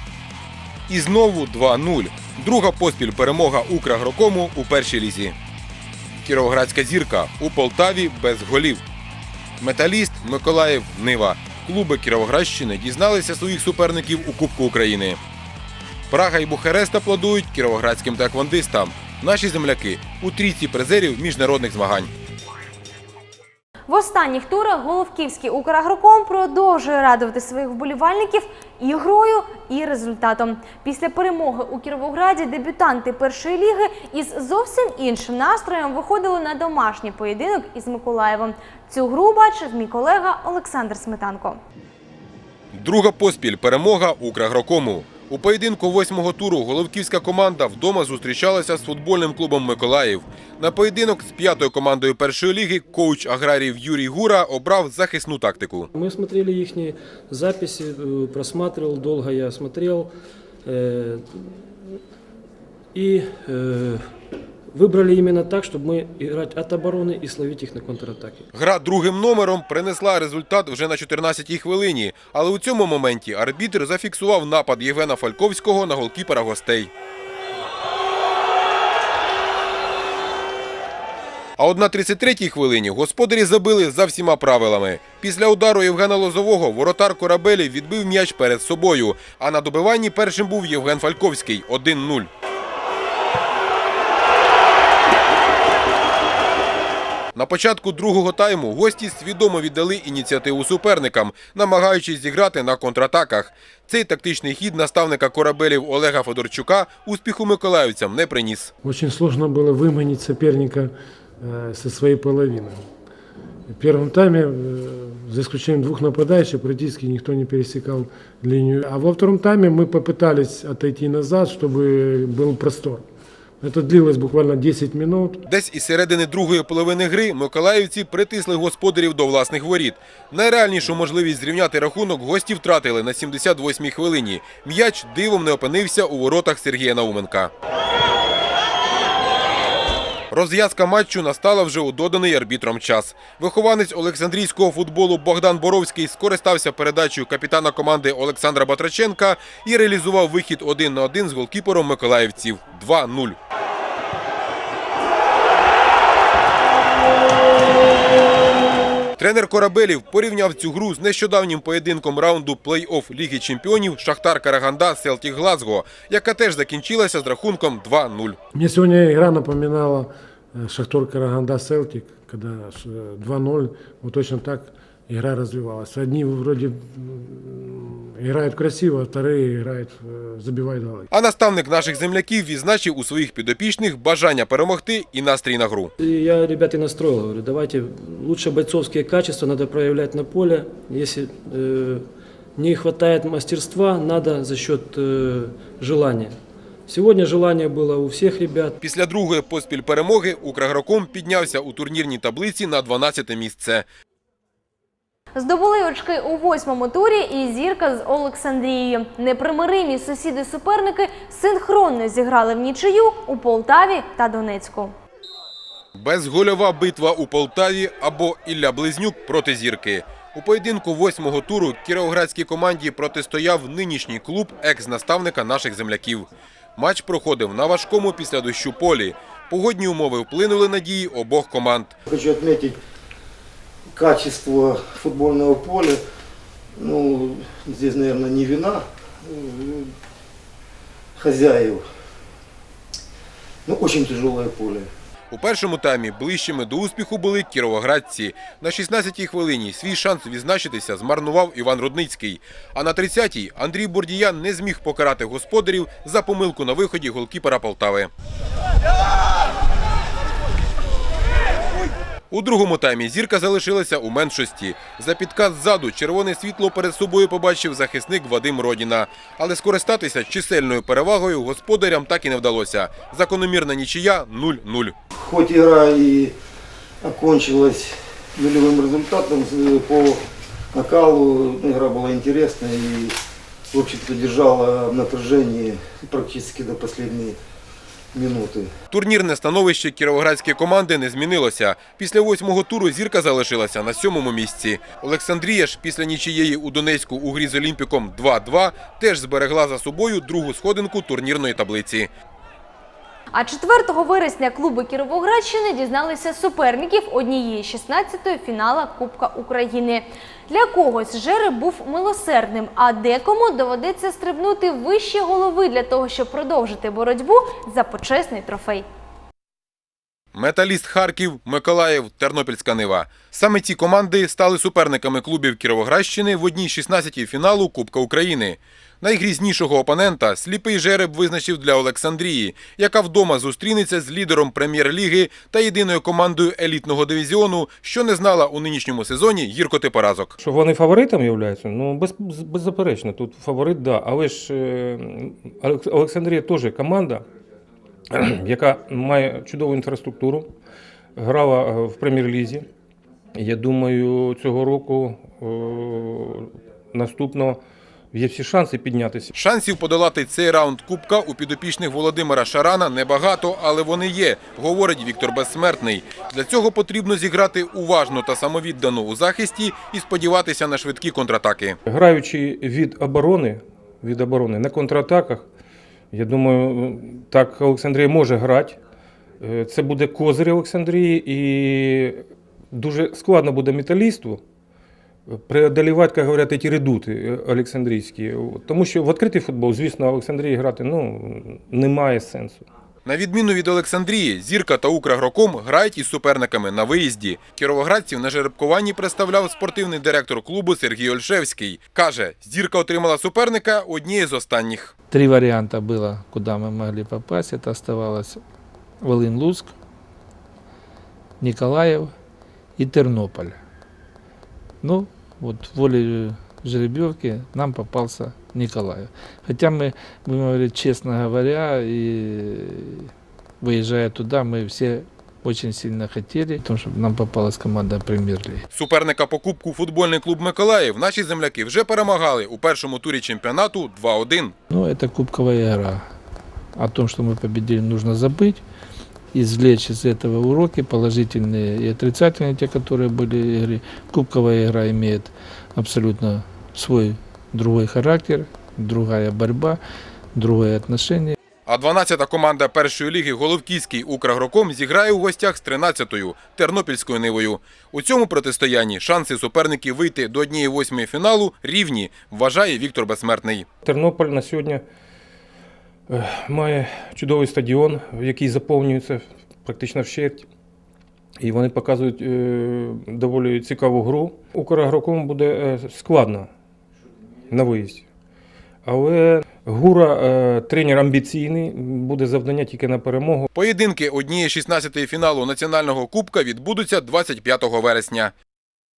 І знову 2-0. Друга поспіль перемога Украгрокому у першій лізі. Кіровоградська зірка у Полтаві без голів. Металіст Миколаїв Нива. Клуби Кіровоградщини дізналися своїх суперників у Кубку України. Прага і Бухарест аплодують кіровоградським таквондистам. Наші земляки у трійці призерів міжнародних змагань. В останніх турах Головківський Украгроком продовжує радувати своїх вболівальників і грою, і результатом. Після перемоги у Кіровограді дебютанти першої ліги із зовсім іншим настроєм виходили на домашній поєдинок із Миколаєвом. Цю гру бачив мій колега Олександр Сметанко. Друга поспіль перемога Украгрокому. У поєдинку восьмого туру Головківська команда вдома зустрічалася з футбольним клубом Миколаїв. На поєдинок з п'ятою командою першої ліги коуч аграріїв Юрій Гура обрав захисну тактику. Ми дивилися їхні записи, е, просматривав, довго я дивився. Е, і... Е, Вибрали іменно так, щоб ми грати від оборони і словити їх на контратаки. Гра другим номером принесла результат вже на 14-й хвилині. Але у цьому моменті арбітр зафіксував напад Євгена Фальковського на голкіпера гостей. А от на 33-й хвилині господарі забили за всіма правилами. Після удару Євгена Лозового воротар корабелі відбив м'яч перед собою. А на добиванні першим був Євген Фальковський 1-0. На початку другого тайму гості свідомо віддали ініціативу суперникам, намагаючись зіграти на контратаках. Цей тактичний хід наставника корабелів Олега Федорчука успіху миколаївцям не приніс. Дуже складно було виманити суперника зі э, своєї половини. В первом тайме, э, за исключением двух нападающих, практически никто не пересікав лінію. А во втором таймі ми попытались отойти назад, щоб був простор. Это длилось буквально 10 минут. Десь із середини другої половини гри миколаївці притисли господарів до власних воріт. Найреальнішу можливість зрівняти рахунок гості втратили на 78-й хвилині. М'яч дивом не опинився у воротах Сергія Науменка. Розв'язка матчу настала вже у доданий арбітром час. Вихованець Олександрійського футболу Богдан Боровський скористався передачею капітана команди Олександра Батраченка і реалізував вихід один на один з голкіпером миколаївців 2-0. Тренер корабелів порівняв цю гру з нещодавнім поєдинком раунду плей-офф Ліги Чемпіонів Шахтар Караганда Селтік Глазго, яка теж закінчилася з рахунком 2-0. Мені сьогодні игра напоминала Шахтар Шахтор Караганда Селтік, э, 2-0. Вот точно так игра розвивалася. Одні вроде грають красиво, тари грають, е, забивають голи. А наставник наших земляків відзначив у своїх підопічних бажання перемогти і настрій на гру. І я ребята настроїв, говорю, давайте лучше бойцовські качества треба проявляти на полі. Якщо е, не вистачає мастерства, треба за счет е. Сьогодні желання було у всіх ребят. Після другої поспіль перемоги Украгроком піднявся у турнірній таблиці на 12 місце. Здобули очки у восьмому турі і зірка з Олександрією. Непримиримі сусіди-суперники синхронно зіграли в нічию у Полтаві та Донецьку. Безгольова битва у Полтаві або Ілля Близнюк проти зірки. У поєдинку восьмого туру кіровоградській команді протистояв нинішній клуб екс-наставника наших земляків. Матч проходив на важкому після дощу полі. Погодні умови вплинули на дії обох команд. Хочу отметить качество футбольного поля. Ну, здесь, наверное, не вина э, хозяев. Ну, очень тяжелое поле. У першому таймі ближчими до успіху були кіровоградці. На 16-й хвилині свій шанс відзначитися змарнував Іван Рудницький. А на 30-й Андрій Бурдіян не зміг покарати господарів за помилку на виході голкіпера Полтави. У другому таймі зірка залишилася у меншості. За підказ ззаду червоне світло перед собою побачив захисник Вадим Родіна. Але скористатися чисельною перевагою господарям так і не вдалося. Закономірна нічия 0-0. Хоч гра і окончилась нульовим результатом по накалу, ну, гра була інтересна і в общем-то, держала в практично до останньої минуты. Турнірне становище кіровоградської команди не змінилося. Після восьмого туру зірка залишилася на сьомому місці. Олександрія ж після нічиєї у Донецьку у грі з Олімпіком 2-2 теж зберегла за собою другу сходинку турнірної таблиці. А 4 вересня клуби Кіровоградщини дізналися суперників однієї 16-ї фінала Кубка України. Для когось жереб був милосердним, а декому доведеться стрибнути вище голови для того, щоб продовжити боротьбу за почесний трофей. Металіст Харків, Миколаїв, Тернопільська Нива. Саме ці команди стали суперниками клубів Кіровоградщини в одній 16-й фіналу Кубка України. Найгрізнішого опонента сліпий жереб визначив для Олександрії, яка вдома зустрінеться з лідером прем'єр-ліги та єдиною командою елітного дивізіону, що не знала у нинішньому сезоні гіркоти поразок. Що вони фаворитом являються? Ну, без, беззаперечно, тут фаворит, да. Але ж е, Олександрія теж команда, яка має чудову інфраструктуру, грала е, в прем'єр-лізі. Я думаю, цього року е, наступного є всі шанси піднятися. Шансів подолати цей раунд Кубка у підопічних Володимира Шарана небагато, але вони є, говорить Віктор Безсмертний. Для цього потрібно зіграти уважно та самовіддано у захисті і сподіватися на швидкі контратаки. Граючи від оборони, від оборони на контратаках, я думаю, так Олександрія може грати. Е, Це буде козир Олександрії, і дуже складно буде металісту преодолівати, як говорять, ті редути Олександрійські. Э, Тому що в відкритий футбол, звісно, Олександрії грати ну, немає сенсу. На відміну від Олександрії, зірка та Украгроком грають із суперниками на виїзді. Кіровоградців на жеребкуванні представляв спортивний директор клубу Сергій Ольшевський. Каже, зірка отримала суперника однієї з останніх. Три варіанти було, куди ми могли потрапити. Це залишилося Волин Луцьк, Ніколаїв і Тернополь. Ну, вот волей жеребьевки нам попался Николаев. Хотя мы, будем говорить, честно говоря, и выезжая туда, мы все Очень сильно хотіли, тому щоб нам попалась команда прем'єр-ліги. Суперника по кубку футбольний клуб Миколаїв. Наші земляки вже перемагали у першому турі чемпіонату 2-1. Ну, это кубкова игра. О том, що ми победили, нужно забыть извлечь из этого уроки положительные и отрицательные, те, которые были игры. Кубковая игра имеет абсолютно свой другой характер, другая борьба, другое отношение. А 12-та команда першої ліги Головківський Украгроком зіграє у гостях з 13-ю тернопільською нивою. У цьому протистоянні шанси суперників вийти до однієї восьмої фіналу рівні, вважає Віктор Безсмертний. Тернопіль на сьогодні має чудовий стадіон, який заповнюється практично вщерть. І вони показують е, доволі цікаву гру. Украгрокому буде е, складно на виїзді. Але Гура, е, тренер амбіційний, буде завдання тільки на перемогу. Поєдинки однієї 16-ї фіналу національного кубка відбудуться 25 вересня.